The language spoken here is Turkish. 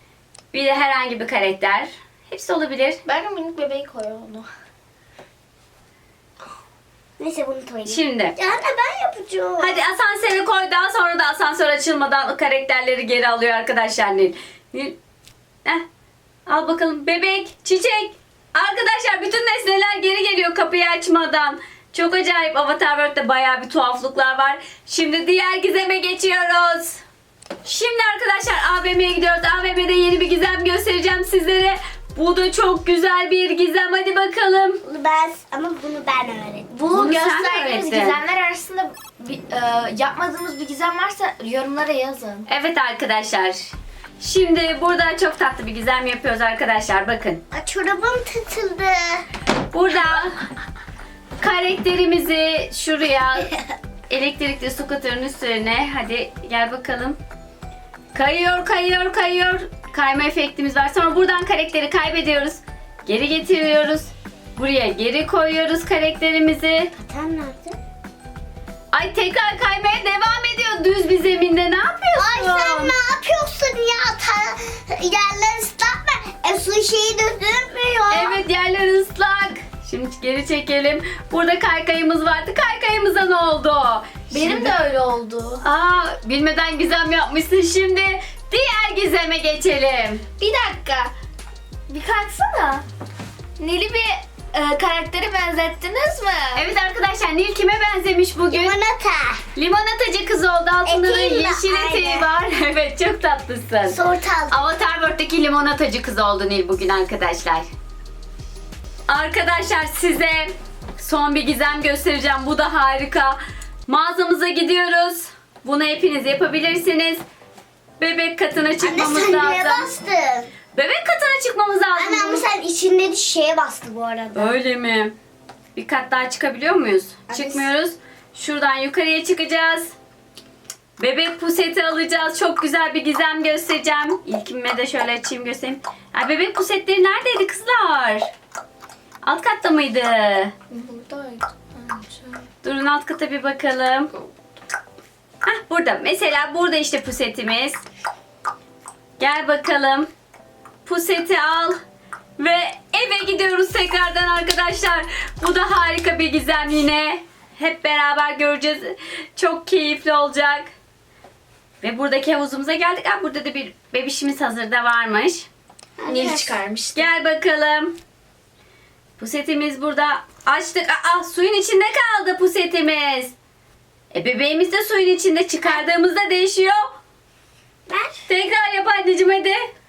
Bir de herhangi bir karakter. Hepsi olabilir. Bence minik bebeği koy onu. Neyse bunu koyayım. Şimdi. Ya anne ben yapacağım. Hadi asansöre koy. Daha sonra da asansör açılmadan karakterleri geri alıyor arkadaşlar Nil. Nil. Heh. Al bakalım. Bebek, çiçek. Arkadaşlar bütün nesneler geri geliyor kapıyı açmadan. Çok acayip. Avatar World'de bayağı bir tuhaflıklar var. Şimdi diğer gizeme geçiyoruz. Şimdi arkadaşlar AVM'ye gidiyoruz. AVM'de yeni bir gizem göstereceğim sizlere. Bu da çok güzel bir gizem. Hadi bakalım. Bunu ben ama bunu ben öğrettim. Bu Bunu gösterdiğimiz gizemler arasında bir, e, yapmadığımız bir gizem varsa yorumlara yazın. Evet arkadaşlar. Şimdi burada çok tatlı bir gizem yapıyoruz arkadaşlar. Bakın. Aa, çorabım tutuldu. Burada karakterimizi şuraya elektrikli scooter'ın üstüne hadi gel bakalım. Kayıyor, kayıyor, kayıyor. Kayma efektimiz var. Sonra buradan karakteri kaybediyoruz. Geri getiriyoruz. Buraya geri koyuyoruz karakterimizi. Sen nerede? Ay tekrar kaymaya devam ediyor düz bir zeminde. Ne yapıyorsun? Ay sen ne yapıyorsun ya? Ta, yerler ıslak mı? E su şeyi dökülmüyor. Evet yerler ıslak. Şimdi geri çekelim. Burada kaykayımız vardı. Kaykayımıza ne oldu? Benim Şimdi- de öyle oldu. Aa, bilmeden gizem yapmışsın şimdi. Diğer gizeme geçelim. Bir dakika. Bir kalksana. Nil'i bir e, karaktere benzettiniz mi? Evet arkadaşlar Nil kime benzemiş bugün? Limonata. Limonatacı kız oldu. Altında da Eteğim de yeşil eteği aynı. var. evet çok tatlısın. Sortal. Avatar World'deki limonatacı kız oldu Nil bugün arkadaşlar. Arkadaşlar size son bir gizem göstereceğim. Bu da harika. Mağazamıza gidiyoruz. Bunu hepiniz yapabilirsiniz. Bebek katına Anne çıkmamız sen neye lazım. bastın? Bebek katına çıkmamız lazım. Anne ama sen içinde şeye bastı bu arada. Öyle mi? Bir kat daha çıkabiliyor muyuz? Hadi. Çıkmıyoruz. Şuradan yukarıya çıkacağız. Bebek puseti alacağız. Çok güzel bir gizem göstereceğim. İlkime de şöyle açayım göstereyim. Ay, bebek pusetleri neredeydi kızlar? Alt katta mıydı? Buradaydı bence. Durun alt kata bir bakalım. Hah burada. Mesela burada işte pusetimiz. Gel bakalım. Puseti al. Ve eve gidiyoruz tekrardan arkadaşlar. Bu da harika bir gizem yine. Hep beraber göreceğiz. Çok keyifli olacak. Ve buradaki havuzumuza geldik. Aa, burada da bir bebişimiz hazırda varmış. Nil çıkarmıştı. Gel bakalım. Pusetimiz burada. Açtık. Aa suyun içinde kaldı pusetimiz. E bebeğimiz de suyun içinde çıkardığımızda değişiyor. Ver. Tekrar yap anneciğim hadi.